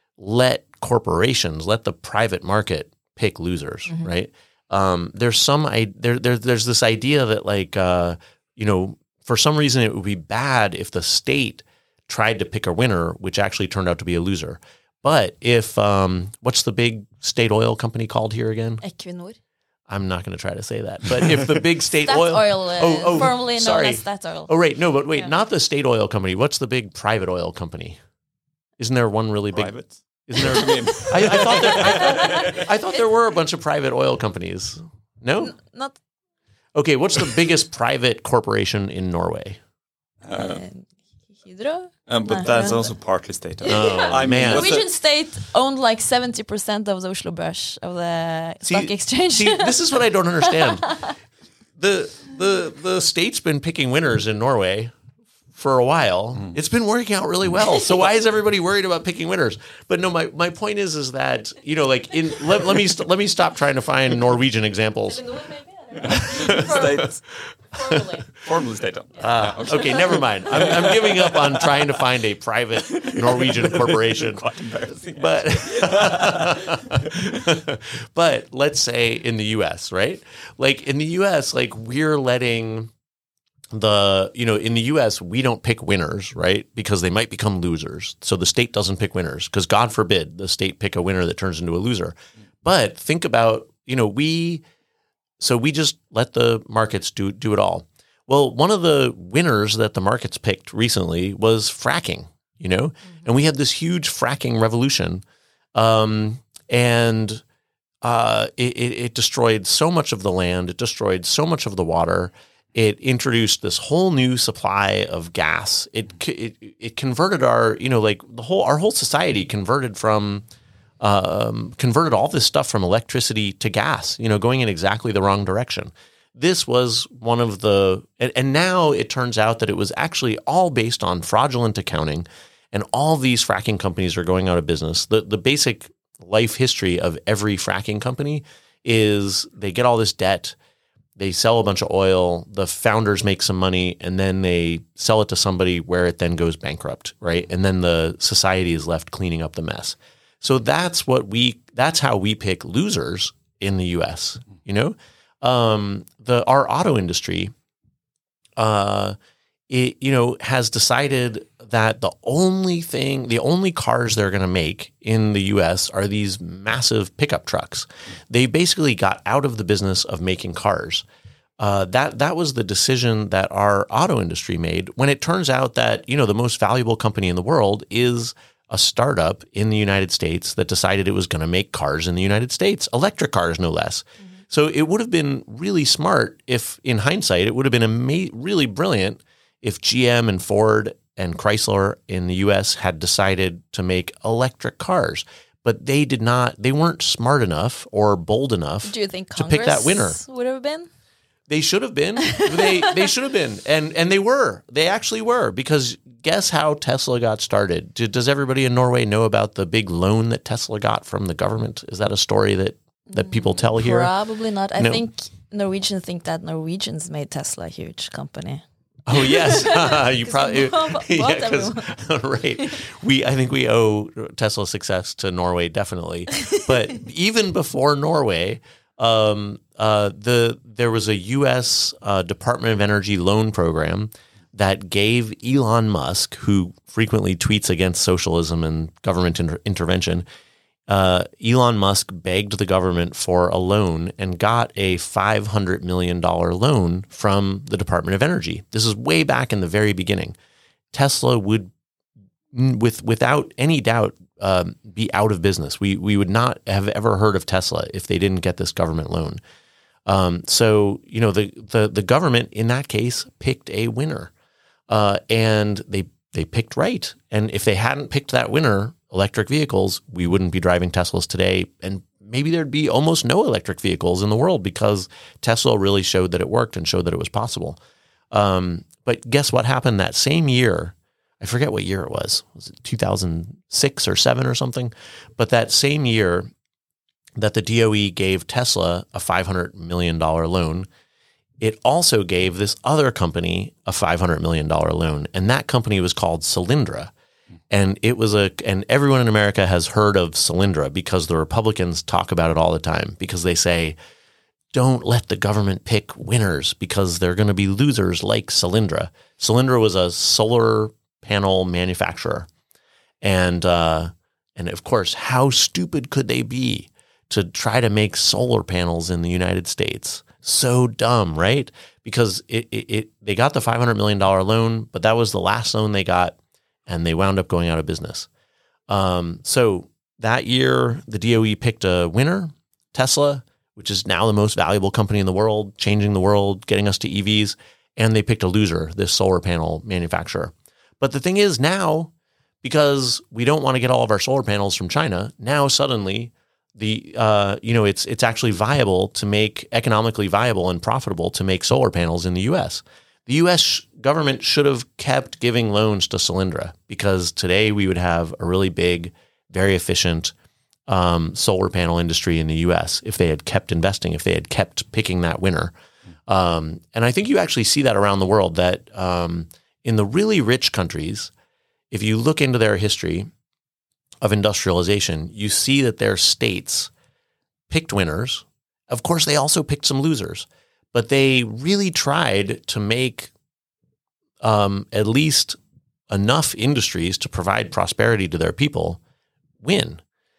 Let corporations, let the private market pick losers, right? Um, there's some I there, there there's this idea that like uh, you know, for some reason it would be bad if the state tried to pick a winner, which actually turned out to be a loser. But if um, what's the big state oil company called here again? Equinor. I'm not going to try to say that. But if the big state Statoil, oil, uh, formerly known sorry. as Statoil. Oh, right. No, but wait, Yeah. not the state oil company. What's the big private oil company? Isn't there one really big? Private. Isn't there? I, I thought there, I, thought, I thought there were a bunch of private oil companies. No. Not Okay. What's the biggest private corporation in Norway? uh, Hydro. Um, but No. that's also partly state. Oh, I mean, man. the- Norwegian state owned like seventy percent of the Oslo Børs of the stock exchange. See, this is what I don't understand. The the the state's been picking winners in Norway for a while. Hmm. It's been working out really well. So why is everybody worried about picking winners? But no, my, my point is is that you know, like in let, let me st- let me stop trying to find Norwegian examples. State, Formerly. formally state. Uh, okay, never mind. I'm, I'm giving up on trying to find a private Norwegian corporation. Quite embarrassing. but but let's say in the US, right? Like in the US, like we're letting the you know in the US we don't pick winners, right? Because they might become losers. So the state doesn't pick winners because God forbid the state pick a winner that turns into a loser. But think about, you know, we so we just let the markets do do it all. Well, one of the winners that the markets picked recently was fracking, you know, and we had this huge fracking revolution, um, and uh, it, it, it destroyed so much of the land, it destroyed so much of the water, It introduced this whole new supply of gas. It it it converted our you know like the whole our whole society converted from um, converted all this stuff from electricity to gas. You know, going in exactly the wrong direction. This was one of the and, and now it turns out that it was actually all based on fraudulent accounting, and all these fracking companies are going out of business. The the basic life history of every fracking company is they get all this debt they sell a bunch of oil, the founders make some money, and then they sell it to somebody where it then goes bankrupt, right? And then the society is left cleaning up the mess. So that's what we that's how we pick losers in the US, you know? Um, the our auto industry uh it you know has decided that the only thing the only cars they're going to make in the US are these massive pickup trucks. They basically got out of the business of making cars. Uh, that that was the decision that our auto industry made when it turns out that you know the most valuable company in the world is a startup in the United States that decided it was going to make cars in the United States, electric cars no less. So it would have been really smart if, in hindsight, it would have been ama- really brilliant if GM and Ford and Chrysler in the US had decided to make electric cars. But they did not, they weren't smart enough or bold enough Do you think to Congress pick that winner. would have been? They should have been. they they should have been. And and they were. They actually were because guess how Tesla got started? Does everybody in Norway know about the big loan that Tesla got from the government? Is that a story that that people tell here? Probably not. I No. think Norwegians think that Norwegians made Tesla a huge company. Oh yes, you probably yeah, right. We I think we owe Tesla's success to Norway definitely, but even before Norway, um, uh, the there was a U.S. Uh, Department of Energy loan program that gave Elon Musk, who frequently tweets against socialism and government inter- intervention. Uh, Elon Musk begged the government for a loan and got a $500 million loan from the Department of Energy. This is way back in the very beginning. Tesla would, with without any doubt, um, be out of business. We we would not have ever heard of Tesla if they didn't get this government loan. Um, so you know the the the government in that case picked a winner, uh, and they they picked right. And if they hadn't picked that winner, electric vehicles, we wouldn't be driving Teslas today, and maybe there'd be almost no electric vehicles in the world because Tesla really showed that it worked and showed that it was possible. Um, but guess what happened that same year? I forget what year it was. Was it 2006 or 7 or something? But that same year that the DOE gave Tesla a $500 million loan, it also gave this other company a $500 million loan. And that company was called Solyndra. And it was a, and everyone in America has heard of Solyndra because the Republicans talk about it all the time because they say, don't let the government pick winners because they're going to be losers like Solyndra. Solyndra was a solar panel manufacturer. And, uh, and of course, how stupid could they be to try to make solar panels in the United States? So dumb, right? Because it, it, it they got the $500 million loan, but that was the last loan they got, and they wound up going out of business. Um, so that year, the DOE picked a winner, Tesla, which is now the most valuable company in the world, changing the world, getting us to EVs. And they picked a loser, this solar panel manufacturer. But the thing is now, because we don't want to get all of our solar panels from China, now suddenly the uh, you know it's it's actually viable to make economically viable and profitable to make solar panels in the U.S. The U.S. government should have kept giving loans to Solyndra because today we would have a really big, very efficient um, solar panel industry in the U.S. if they had kept investing, if they had kept picking that winner. Um, and I think you actually see that around the world. That um, in the really rich countries, if you look into their history of industrialization, you see that their states picked winners. Of course, they also picked some losers, but they really tried to make um, at least enough industries to provide prosperity to their people win.